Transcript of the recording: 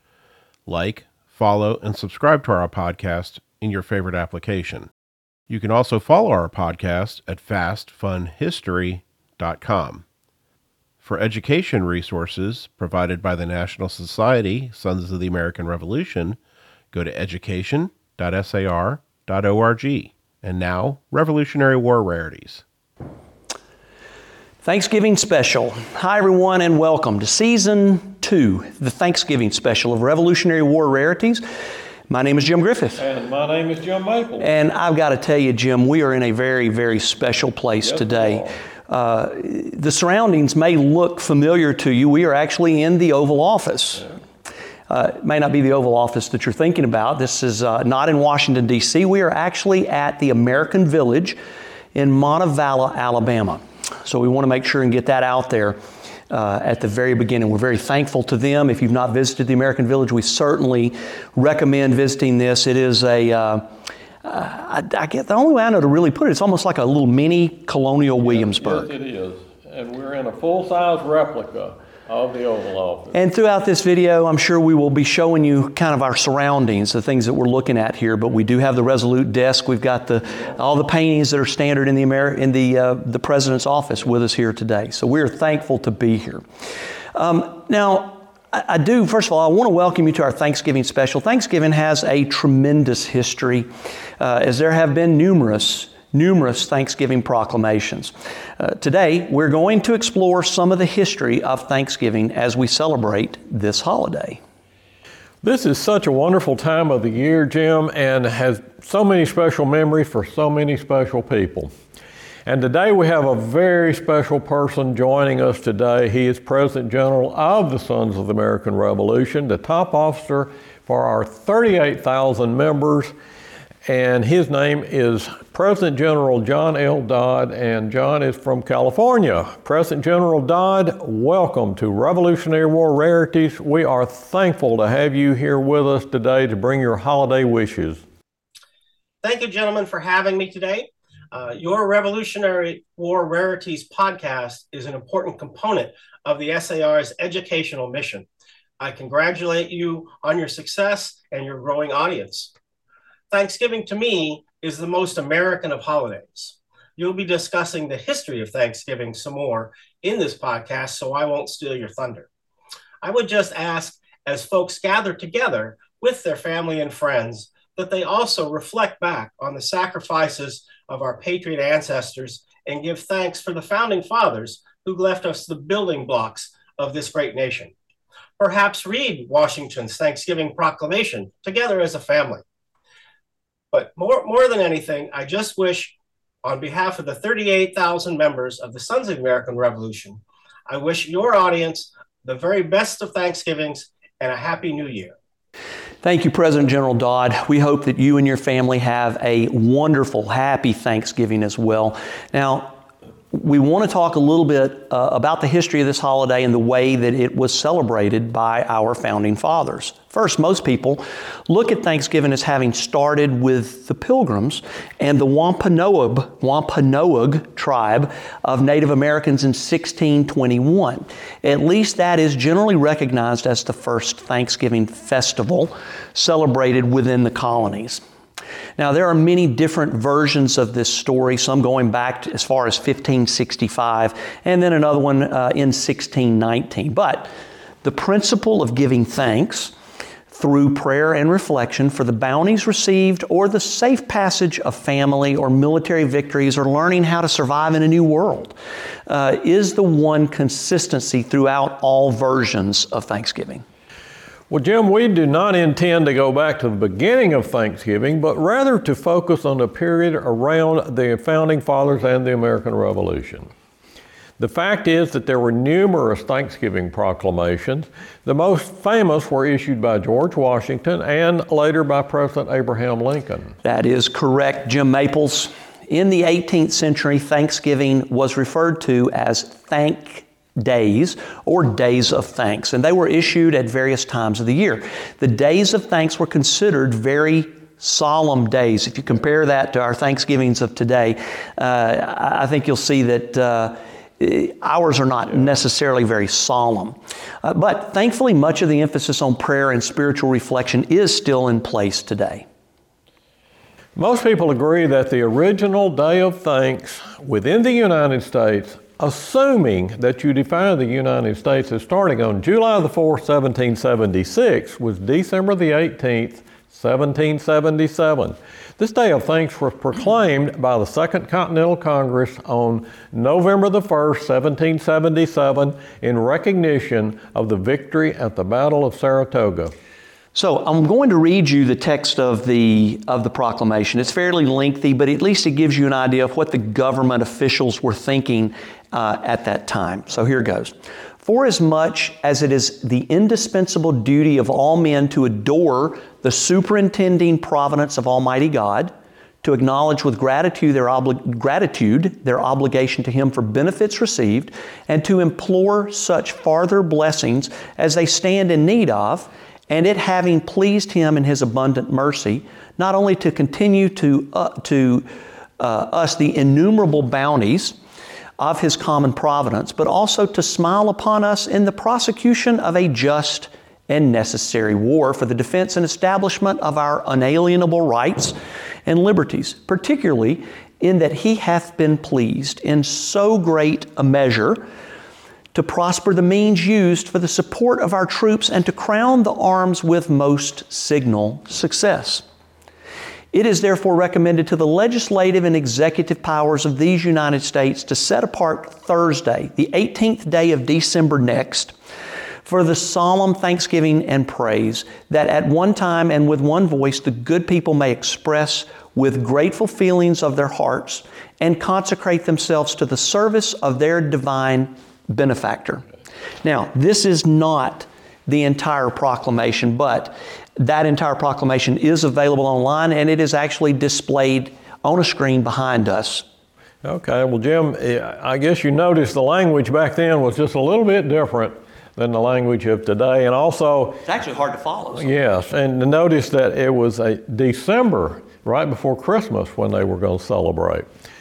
Like, follow, and subscribe to our podcast in your favorite application. You can also follow our podcast at fastfunhistory.com. For education resources provided by the National Society Sons of the American Revolution, go to education.sar.org. And now, Revolutionary War Rarities. Thanksgiving special. Hi, everyone, and welcome to season two, the Thanksgiving special of Revolutionary War Rarities. My name is Jim Griffith. And my name is Jim Maple. And I've got to tell you, Jim, we are in a very, very special place Yes, today. Uh, the surroundings may look familiar to you. We are actually in the Oval Office. Uh, it may not be the Oval Office that you're thinking about. This is uh, not in Washington, D.C. We are actually at the American Village in Montevallo, Alabama. So we want to make sure and get that out there uh, at the very beginning. We're very thankful to them. If you've not visited the American Village, we certainly recommend visiting this. It is a uh, I, I get the only way I know to really put it, it's almost like a little mini colonial Williamsburg. Yes, it is. And we're in a full-size replica of the Oval Office. And throughout this video, I'm sure we will be showing you kind of our surroundings, the things that we're looking at here. But we do have the Resolute desk. We've got the all the paintings that are standard in the Amer- in the uh, the president's office with us here today. So we're thankful to be here. Um, now. I I do, first of all, I want to welcome you to our Thanksgiving special. Thanksgiving has a tremendous history, uh, as there have been numerous numerous Thanksgiving proclamations. Uh, today, we're going to explore some of the history of Thanksgiving as we celebrate this holiday. This is such a wonderful time of the year, Jim, and has so many special memories for so many special people. And today we have a very special person joining us today. He is President General of the Sons of the American Revolution, the top officer for our 38,000 members. And his name is President General John L. Dodd, and John is from California. President General Dodd, welcome to Revolutionary War Rarities. We are thankful to have you here with us today to bring your holiday wishes. Thank you, gentlemen, for having me today. Uh, your Revolutionary War Rarities podcast is an important component of the SAR's educational mission. I congratulate you on your success and your growing audience. Thanksgiving to me is the most American of holidays. You'll be discussing the history of Thanksgiving some more in this podcast, so I won't steal your thunder. I would just ask, as folks gather together with their family and friends, that they also reflect back on the sacrifices of our patriot ancestors and give thanks for the founding fathers who left us the building blocks of this great nation. Perhaps read Washington's Thanksgiving Proclamation together as a family. But more, more than anything, I just wish, on behalf of the 38,000 members of the Sons of American Revolution, I wish your audience the very best of Thanksgivings and a Happy New Year. Thank you, President General Dodd. We hope that you and your family have a wonderful, happy Thanksgiving as well. Now, we want to talk a little bit uh, about the history of this holiday and the way that it was celebrated by our founding fathers. First, most people look at Thanksgiving as having started with the Pilgrims and the Wampanoag, Wampanoag tribe of Native Americans in 1621. At least that is generally recognized as the first Thanksgiving festival celebrated within the colonies. Now, there are many different versions of this story, some going back as far as 1565, and then another one uh, in 1619. But the principle of giving thanks through prayer and reflection for the bounties received or the safe passage of family or military victories or learning how to survive in a new world uh, is the one consistency throughout all versions of Thanksgiving. Well, Jim, we do not intend to go back to the beginning of Thanksgiving, but rather to focus on the period around the founding fathers and the American Revolution. The fact is that there were numerous Thanksgiving proclamations. The most famous were issued by George Washington and later by President Abraham Lincoln. That is correct, Jim Maples. In the 18th century, Thanksgiving was referred to as thank days or days of thanks, and they were issued at various times of the year. The days of thanks were considered very solemn days. If you compare that to our Thanksgivings of today, uh, I think you'll see that. Uh, ours are not necessarily very solemn. Uh, but thankfully, much of the emphasis on prayer and spiritual reflection is still in place today. Most people agree that the original Day of Thanks within the United States, assuming that you define the United States as starting on July the 4th, 1776, was December the 18th, 1777. This Day of Thanks was proclaimed by the Second Continental Congress on November the 1st, 1777, in recognition of the victory at the Battle of Saratoga. So I'm going to read you the text of the, of the proclamation. It's fairly lengthy, but at least it gives you an idea of what the government officials were thinking uh, at that time. So here goes. For as much as it is the indispensable duty of all men to adore the superintending providence of Almighty God, to acknowledge with gratitude their, obli- gratitude their obligation to Him for benefits received, and to implore such farther blessings as they stand in need of, and it having pleased Him in His abundant mercy, not only to continue to, uh, to uh, us the innumerable bounties of His common providence, but also to smile upon us in the prosecution of a just and necessary war for the defense and establishment of our unalienable rights and liberties, particularly in that He hath been pleased in so great a measure to prosper the means used for the support of our troops and to crown the arms with most signal success. It is therefore recommended to the legislative and executive powers of these United States to set apart Thursday, the 18th day of December next, for the solemn thanksgiving and praise that at one time and with one voice the good people may express with grateful feelings of their hearts and consecrate themselves to the service of their divine benefactor. Now, this is not the entire proclamation, but that entire proclamation is available online and it is actually displayed on a screen behind us. Okay, well, Jim, eh, I guess you noticed the language back then was just a little bit different than the language of today. And also, it's actually hard to follow. So. Yes, and to notice that it was a December, right before Christmas, when they were going to celebrate.